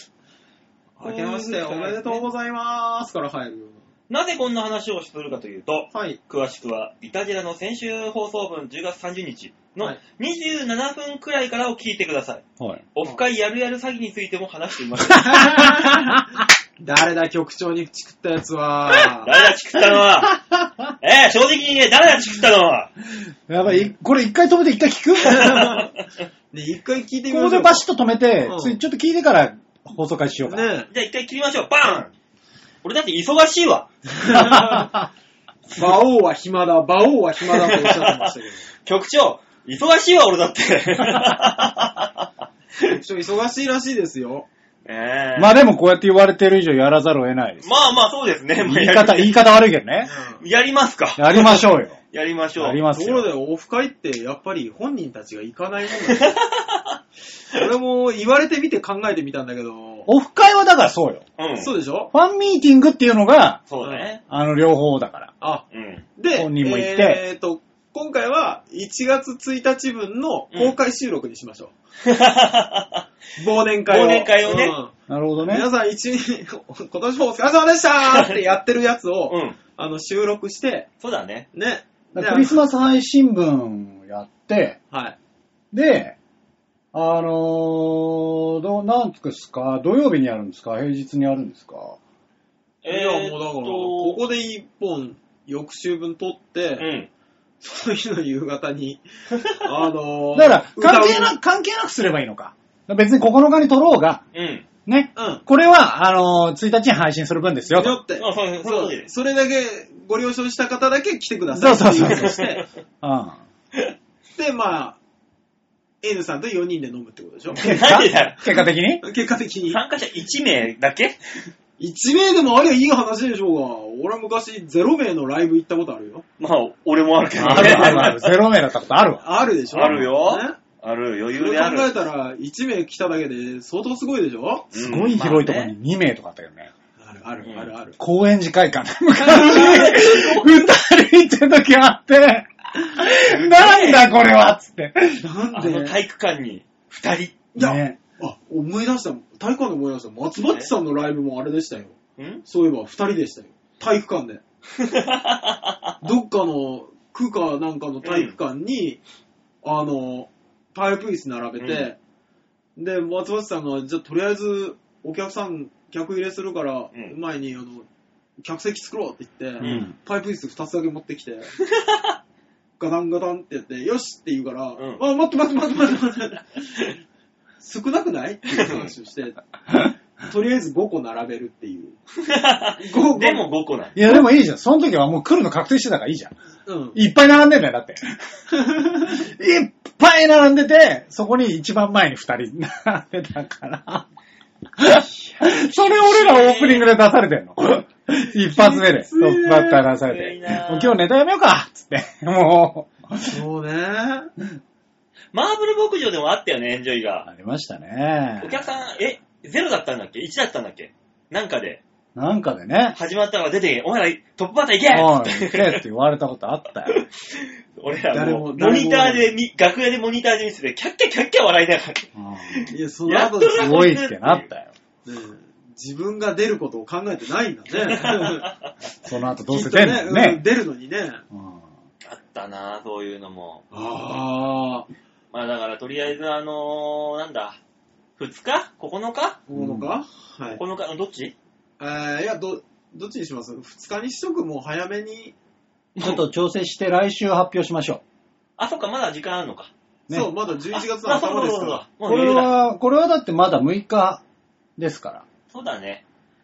明けましておめでとうございますから入るようなぜこんな話をするかというと、な。はい。詳しくは、イタジェラの先週放送分10月30日のはい27分くらいからを聞いてください。はい。オフ会やるやる詐欺についても話してい ます。誰だ、局長に口食ったやつは。誰だ、チクったのは。ええ正直にね、誰だ、チクったのは。やばい、これ一回止めて一 回聞 くね、一回聞いてみこましこょでう。バシッと止めてう、んついちょっと聞いてから放送開始しようか。 ね。じゃあ一回切りましょう。バーン俺だって忙しいわ。 馬王は暇だ、馬王は暇だとおっしゃってましたけど。局長、忙しいわ、俺 だって。 局長忙しいらしいですよ。ええまあでもこうやって言われてる以上やらざるを得な いです。まあまあ、そうですね。まあ言い方、言い方悪いけどね。やりますか。やりましょう よ。やりましょう。やりますところよ。で、オフ会ってやっぱり本人たちが行かないもんなんです 俺も言われてみて考えてみたんだけど、オフ会はだからそうよ。うん。そうでしょファンミーティングっていうのが、そうだね。あの、両方だから。あ、うん。で、本人も行ってえーと、今回は1月1日分の公開収録にしましょう。忘年会を。忘年会をねうんなるほどね。皆さん一年、今年もお疲れ様でしたーってやってるやつ を、うん。あの、収録して、そうだね。ね。だでからクリスマス配信分やって、はい。で、あのー、どう、なんつくっすか、土曜日にやるんですか平日にやるんですかいや、もうだから、ここで一本、翌週分撮って、うん。その日の夕 方に、あのー、だから、関係歌なく、関係なくすればいいのか。別に9日に撮ろうが、うん。ね。ううん。これは、あのー、1日に配信する分ですよ。よって、あそうそうそういうことそでう、それだけご了承した方だけ来てくださいっていうことをして、うん。で、まあ、N さんと4人で飲むってことで しょ結な果んでだよ結果的 に結果的に。参加者1名だけ1名でもありゃいい話でしょうが、俺は昔0名のライブ行ったことあるよ。まあ、俺もあるけどね。あるあるある。ゼロ名だったことあるわ。あるでしょあるよね、 ある、余そ裕れであ考える。たら、1名来ただけで相当すごいでしょすごい広いとこうろんまに2名とかあったよね。あるあるあるある。公園寺会館。 二人行った時あって、なんだこれはっつって。なあねんあので体育館に2人。いや、ねあ、思い出した。体育館で思い出した。松バッチさんのライブもあれでしたよ。んそういえば、二人でしたよ。体育館で。どっかの区かなんかの体育館に、あの、パイプ椅子並べて、で、松橋さんが、じゃあとりあえず、お客さん、客入れするからう、ん前に、あの、客席作ろうって言って、んパイプ椅子二つだけ持ってきて、ガタンガタンってやって、よしって言うから、うんあ、待って待って待って待って待って。少なくないっていう話をして、とりあえず5個並べるっていう。5で、も5個なんだいや、でもいいじゃん。その時はもう来るの確定してたからいいじゃん。うん。いっぱい並んでんだよ、だって。いっぱい並んでて、そこに一番前に二人並んでたから。それ俺らオープニングで出されてんの。一発目で、トップバッター出されきついてな。もう今日ネタやめようかっつって。もう。そうね。マーブル牧場でもあったよね、エンジョイが。ありましたねお。客さん、え、0だったんだっけ ?1 だったんだっけなんかで、なんかでね。始まったから出てけ、お前らトップバッターお行い、け行けって言われたことあったよ。俺ら誰ももう、モ誰もニターで見、楽屋でモニターで見せて、キャッキャキャッキャ笑いながら。うんいや、その後やっとすごいってなったよ。ね自分が出ることを考えてないんだね。その後どうきせっと出んのうんね。出るのにね。うんあったなぁ、そういうのも。ああ、まあだから、とりあえず、あのー、なんだ、2日 ?9 日ものか、はい。 ?9 日、うんどっちえー、いや、ど、どっちにします ?2 日にしとく、もう早めに。ちょっと調整して来週発表しましょあ、そっか、まだ時間あるのか。う。ねそう、まだ11月のあ、そう頭そうです そうかそうもら。。うこれ寝れないは、これはだってまだ6日ですから。そうだね。